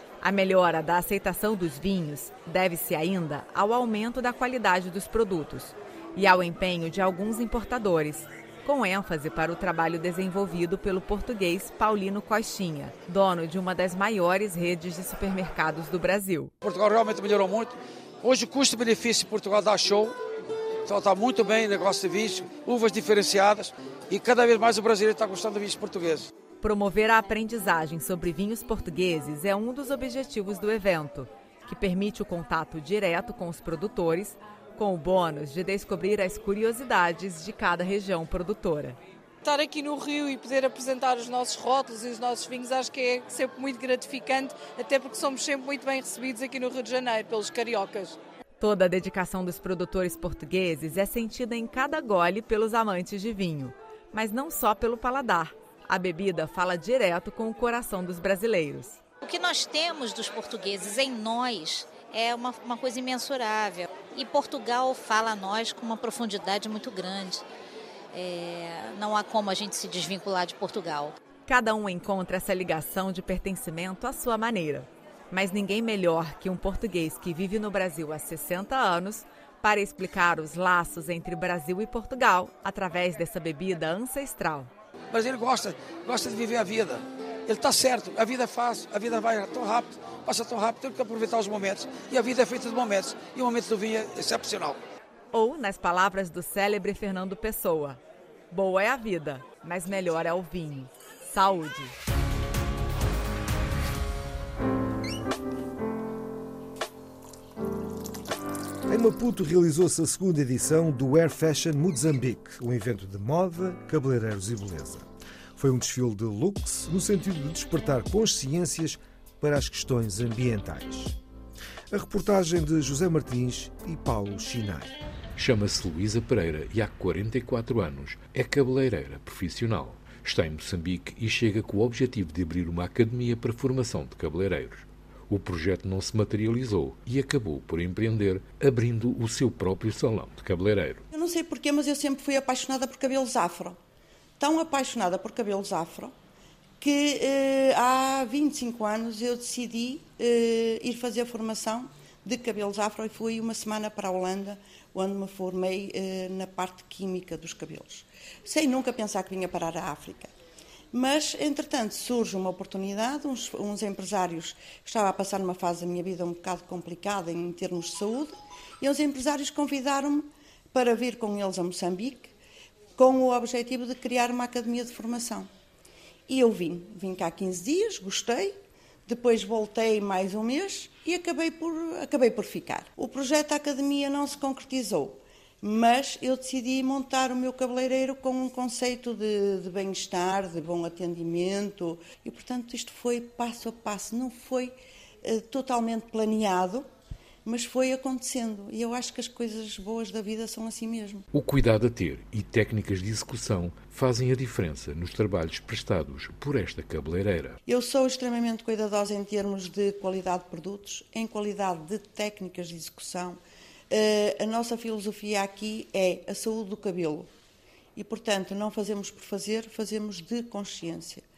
A melhora da aceitação dos vinhos deve-se ainda ao aumento da qualidade dos produtos e ao empenho de alguns importadores, com ênfase para o trabalho desenvolvido pelo português Paulino Coxinha, dono de uma das maiores redes de supermercados do Brasil. Portugal realmente melhorou muito. Hoje o custo-benefício em Portugal dá show. Então está muito bem negócio de vinhos, uvas diferenciadas e cada vez mais o brasileiro está gostando de vinhos portugueses. Promover a aprendizagem sobre vinhos portugueses é um dos objetivos do evento, que permite o contato direto com os produtores, com o bônus de descobrir as curiosidades de cada região produtora. Estar aqui no Rio e poder apresentar os nossos rótulos e os nossos vinhos acho que é sempre muito gratificante, até porque somos sempre muito bem recebidos aqui no Rio de Janeiro pelos cariocas. Toda a dedicação dos produtores portugueses é sentida em cada gole pelos amantes de vinho, mas não só pelo paladar. A bebida fala direto com o coração dos brasileiros. O que nós temos dos portugueses em nós é uma, uma coisa imensurável. E Portugal fala a nós com uma profundidade muito grande. É, não há como a gente se desvincular de Portugal. Cada um encontra essa ligação de pertencimento à sua maneira. Mas ninguém melhor que um português que vive no Brasil há 60 anos para explicar os laços entre Brasil e Portugal através dessa bebida ancestral. O brasileiro gosta, gosta de viver a vida. Ele está certo, a vida é fácil, a vida vai tão rápido, passa tão rápido, temos que aproveitar os momentos. E a vida é feita de momentos, e o momento do vinho é excepcional. Ou, nas palavras do célebre Fernando Pessoa, boa é a vida, mas melhor é o vinho. Saúde! Em Maputo realizou-se a segunda edição do Air Fashion Mozambique, um evento de moda, cabeleireiros e beleza. Foi um desfile de looks no sentido de despertar consciências para as questões ambientais. A reportagem de José Martins e Paulo Chinai. Chama-se Luísa Pereira e há 44 anos é cabeleireira profissional. Está em Moçambique e chega com o objetivo de abrir uma academia para formação de cabeleireiros. O projeto não se materializou e acabou por empreender, abrindo o seu próprio salão de cabeleireiro. Eu não sei porquê, mas eu sempre fui apaixonada por cabelos afro. Tão apaixonada por cabelos afro que eh, há 25 anos eu decidi eh, ir fazer a formação de cabelos afro e fui uma semana para a Holanda, onde me formei eh, na parte química dos cabelos. Sem nunca pensar que vinha parar a África. Mas, entretanto, surge uma oportunidade, uns, uns empresários, estava a passar numa fase da minha vida um bocado complicada em termos de saúde, e os empresários convidaram-me para vir com eles a Moçambique, com o objetivo de criar uma academia de formação. E eu vim, vim cá 15 dias, gostei, depois voltei mais um mês e acabei por, acabei por ficar. O projeto da academia não se concretizou, mas eu decidi montar o meu cabeleireiro com um conceito de, de bem-estar, de bom atendimento e, portanto, isto foi passo a passo, não foi uh, totalmente planeado, mas foi acontecendo. E eu acho que as coisas boas da vida são assim mesmo. O cuidado a ter e técnicas de execução fazem a diferença nos trabalhos prestados por esta cabeleireira. Eu sou extremamente cuidadosa em termos de qualidade de produtos, em qualidade de técnicas de execução Uh, a nossa filosofia aqui é a saúde do cabelo. E, portanto, não fazemos por fazer, fazemos de consciência.